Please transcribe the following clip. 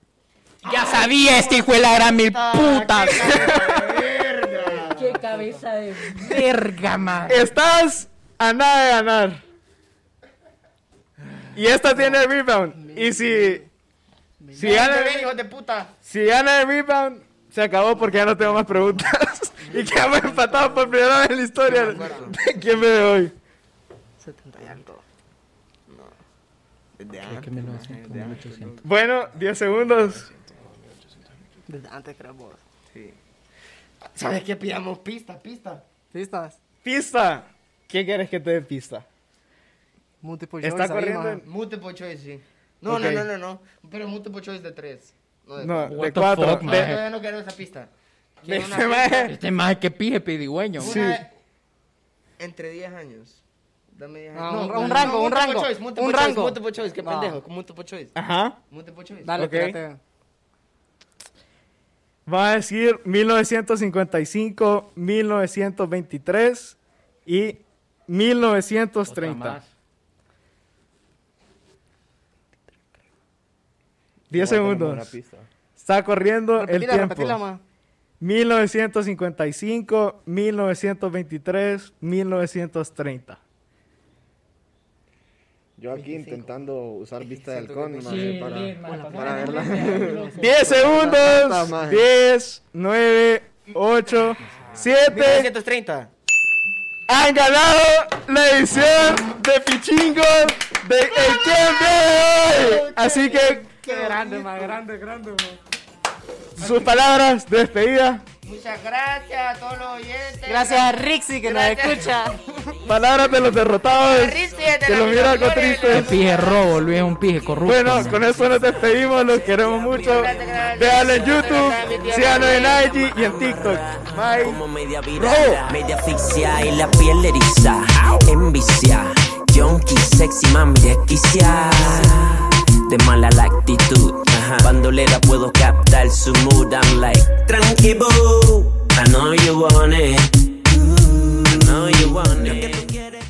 Ya sabía este hijo de la gran mil Ah, putas. Qué cabeza de verga, man. Estás a nada de ganar. Y esta tiene el rebound. Y si. Si gana, Ven, hijos de puta. si gana el rebound, se acabó porque ya no tengo más preguntas. Y quedamos empatados por primera vez en la historia. ¿De quién me hoy? 70 y algo. Desde antes, maje, desde antes. Bueno, 10 segundos. Desde antes creo vos. ¿Sabes qué? Pidamos pista, pista. ¿Listas? Pista. ¿Qué quieres que te dé pista? Múltiple Está choice ahí, corriendo maje. en- Multiple choice, sí. No, Ok. no, no, no, no. Pero multiple choice de 3. No, de No, cuatro. What de the 4. fuck, de, man. Todavía no quiero esa pista. de Quiero una este pista. maje. Este más que pije pedigüeño. Una man. de- Entre 10 años. Dame 10 años. Ah, un- un rango, un multiple rango, choice, multiple un choice, rango. Ah. Multiple choice, qué No. pendejo. Multiple choice. Ajá. Multiple choice. Dale, Ok. espérate. Va a decir 1955, 1923 y 1930. 10 segundos. Está corriendo el Repetila, tiempo. repetila, ma. 1955, 1923, 1930. Yo aquí intentando usar vista de Siento que halcón te- maje, Sí, para, bien, para, ma, verla. loco. 10 tanta segundos. magia. 10, 9, 8, 7. 1930. Han ganado la edición de Pichingos de El Tiempo de hoy. Así que Qué grande, más grande, grande, ma. sus palabras de despedida. Muchas gracias a todos los oyentes. Gracias a Rixi que nos Gracias. escucha. Palabras de los derrotados. Que los mira algo Un tristes. pije robo, Luis, un pije corrupto. Bueno, con eso nos despedimos, los queremos mucho. Véanlo en YouTube, síganos en IG y en TikTok. Bye. Como media virada, media asfixia y la piel eriza. Envicia, junkie, sexy, mami, desquicia. De mala la actitud, ajá. bandolera puedo captar su mood. I'm like, tranqui, boo. I know you want it. I know you want it.